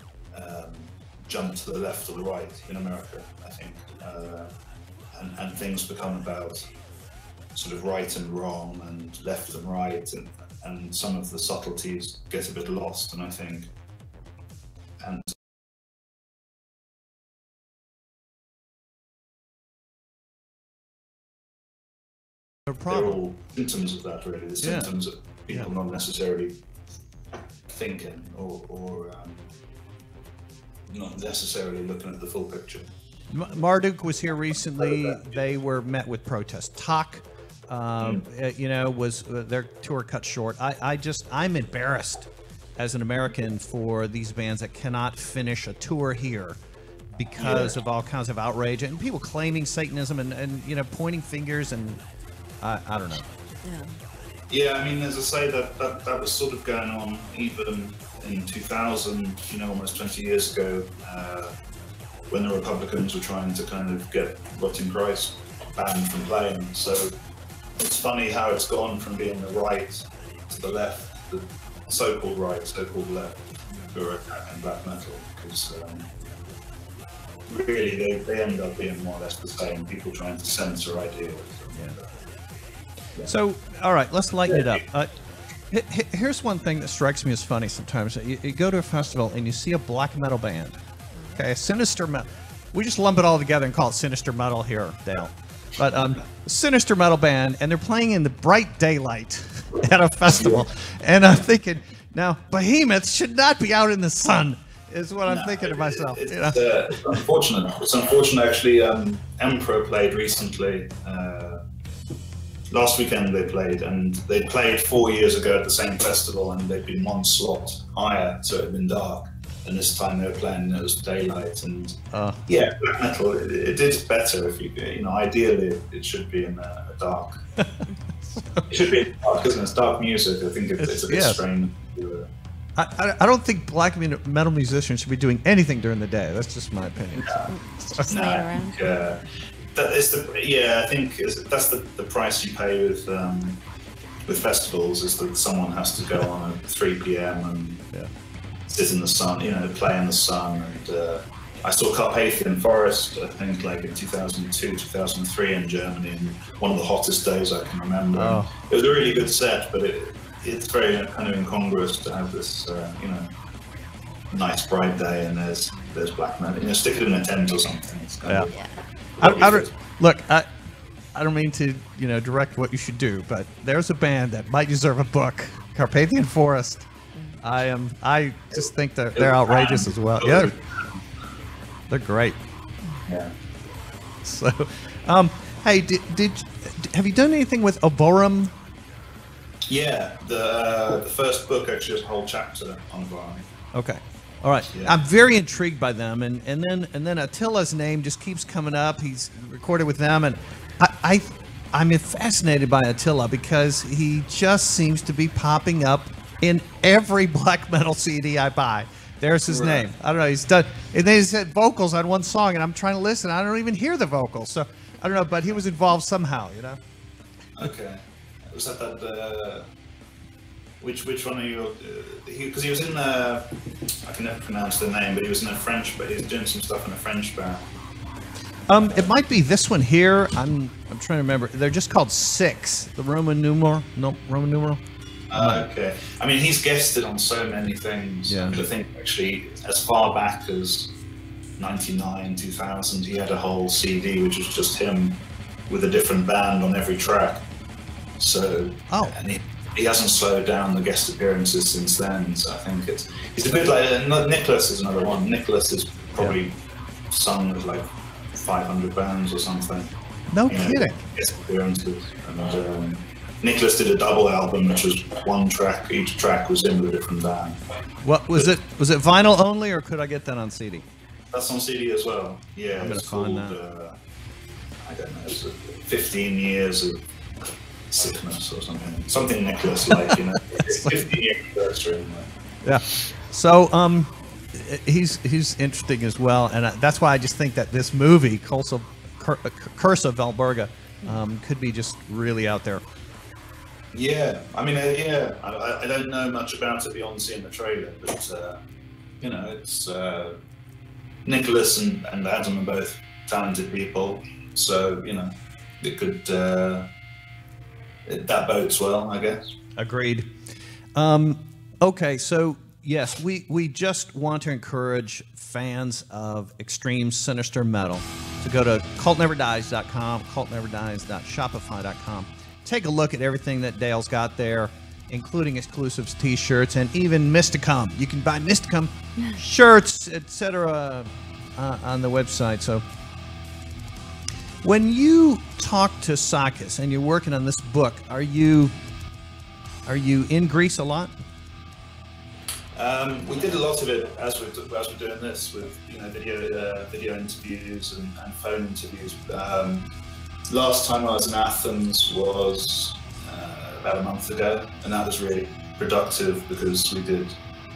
um, jump to the left or the right in America. I think, uh, and, and things become about sort of right and wrong and left and right, and, and some of the subtleties get a bit lost. And I think, and No they're all symptoms of that, really. The Yeah. symptoms of people Yeah. not necessarily thinking or, or um, not necessarily looking at the full picture. Marduk was here recently. They were met with protest. Talk, um, uh, you know, was uh, their tour cut short. I, I just, I'm embarrassed as an American for these bands that cannot finish a tour here because Yeah. of all kinds of outrage and people claiming Satanism and, and you know, pointing fingers and I, I don't know. Yeah. Yeah, I mean, as I say, that, that, that was sort of going on even in 2000, you know, almost 20 years ago, uh, when the Republicans were trying to kind of get Rotting Christ banned from playing. So it's funny how it's gone from being the right to the left, the so-called right, so-called left, who are attacking black metal, because um, really they, they end up being more or less the same, people trying to censor ideas. So, all right, let's lighten it up. Uh, here's one thing that strikes me as funny sometimes. You, you go to a festival and you see a black metal band, okay, a sinister metal. We just lump it all together and call it sinister metal here, Dayal. But um, sinister metal band, and they're playing in the bright daylight at a festival, and I'm thinking, now behemoths should not be out in the sun, is what I'm No, thinking to it- myself. It's, you know? uh, it's unfortunate. It's unfortunate, actually. Um, Emperor played recently. Uh, last weekend they played, and they played four years ago at the same festival, and they'd been one slot higher, so it had been dark. And this time they were playing, it was daylight, and Uh. yeah, black metal. It, it did better if you, you know, ideally it, it should be in a, a dark. it should be dark, isn't it? It's dark music. I think it, it's, a bit Yes. strange. to, uh, I, I, I don't think black metal musicians should be doing anything during the day. That's just my opinion. Just No, I think, uh, that is the yeah. I think is, that's the, the price you pay with um, with festivals is that someone has to go on at 3 p.m. and Yeah. Sit in the sun, you know, play in the sun. And uh, I saw Carpathian Forest, I think, like in 2002, 2003 in Germany, and one of the hottest days I can remember. Oh. It was a really good set, but it, it's very kind of incongruous to have this, uh, you know, nice bright day and there's there's black metal. You know, stick it in a tent or something. It's kind Yeah. of- Yeah. I, I don't, look, I, I don't mean to, you know, direct what you should do, but there's a band that might deserve a book, Carpathian Forest. I am, I just think they're they're outrageous as well. Yeah, they're great. Yeah. So, um, hey, did, did have you done anything with Aborym? Yeah, the uh, the first book actually has a whole chapter on Varney. Okay. All right. Yeah. I'm very intrigued by them, and, and then and then Attila's name just keeps coming up. He's recorded with them, and I, I I'm fascinated by Attila because he just seems to be popping up in every black metal CD I buy. There's his Right. name. I don't know. He's done, and then he said vocals on one song, and I'm trying to listen. I don't even hear the vocals, so I don't know. But he was involved somehow, you know. Okay, was that that? Uh, which which one are you? Because he, 'cause he was in the I can never pronounce the name, but he was in a French. But he was doing some stuff in a French band. Um, it might be this one here. I'm I'm trying to remember. They're just called Six. The Roman numeral. No, Roman numeral. Uh, okay, I mean he's guested on so many things. Yeah. I think actually as far back as 99, 2000, he had a whole CD which was just him with a different band on every track. So, Oh. and he, he hasn't slowed down the guest appearances since then. So I think it's he's a bit like uh, Nicholas is another one. Nicholas is probably sung with like 500 bands or something. No you know, kidding. guest appearances. And um, Nicholas did a double album, which was one track. Each track was in with a different band. What was it? Was it vinyl only, or could I get that on CD? That's on CD as well. Yeah, I'm it's called. that. Uh, I don't know. It's uh, 15 years of sickness or something. Something Nicholas like, you know. 15 year anniversary. Yeah. So um, he's he's interesting as well, and uh, that's why I just think that this movie, Curse of, Cur- Curse of Valburga, um, could be just really out there. Yeah, I mean, uh, yeah, I- I, don't know much about it beyond seeing the trailer, but uh, you know, it's uh, Nicholas and, and Adam are both talented people, so you know, it could uh, it, that bodes well, I guess. Agreed. Um, okay, so yes, we, we just want to encourage fans of extreme sinister metal to go to cultneverdies.com, cultneverdies.shopify.com. Take a look at everything that Dayal's got there, including exclusives, t-shirts, and even Mysticum. You can buy Mysticum shirts, etc. Uh, on the website. So when you talk to Sakis and you're working on this book, are you are you in Greece a lot? Um, we did a lot of it as we're, as we're doing this with you know video uh, video interviews and, and phone interviews. Um, last time I was in Athens was uh, about a month ago, and that was really productive because we did